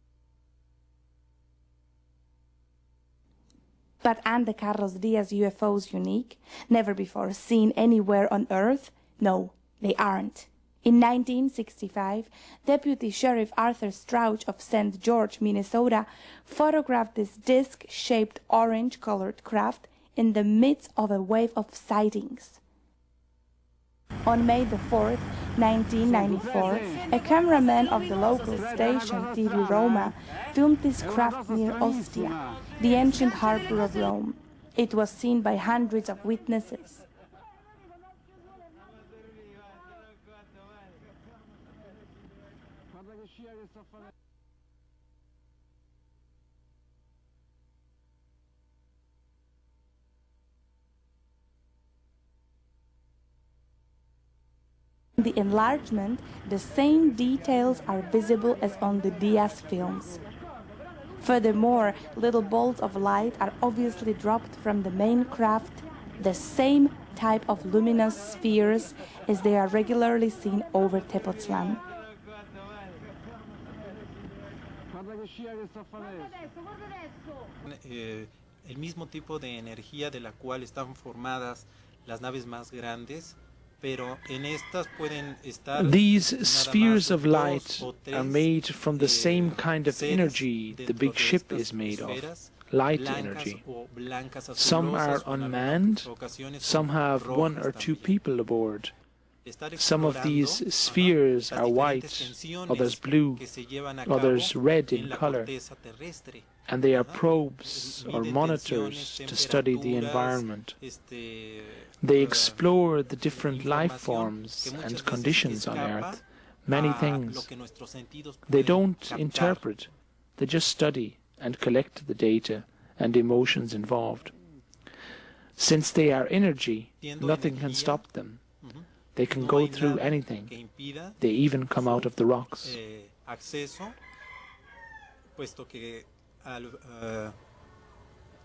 But and the Carlos Diaz UFOs unique, never before seen anywhere on Earth? No, they aren't. In 1965, Deputy Sheriff Arthur Strauch of St. George, Minnesota, photographed this disc-shaped orange-colored craft in the midst of a wave of sightings. On May the 4th, 1994, a cameraman of the local station TV Roma filmed this craft near Ostia, the ancient harbor of Rome. It was seen by hundreds of witnesses. In the enlargement, the same details are visible as on the Diaz films. Furthermore, little bolts of light are obviously dropped from the main craft, the same type of luminous spheres as they are regularly seen over Tepoztlan. Eh, el mismo tipo de energía de la cual están formadas las naves más grandes, pero en estas pueden estar These spheres of light are made from the same kind of energy the big ship is made of, light energy. Some are unmanned, some have one or two people aboard. Some of these spheres are white, others blue, others red in color, and they are probes or monitors to study the environment. They explore the different life forms and conditions on Earth, many things. They don't interpret, they just study and collect the data and emotions involved. Since they are energy, nothing can stop them. They can go through anything. They even come out of the rocks. puesto que al, uh,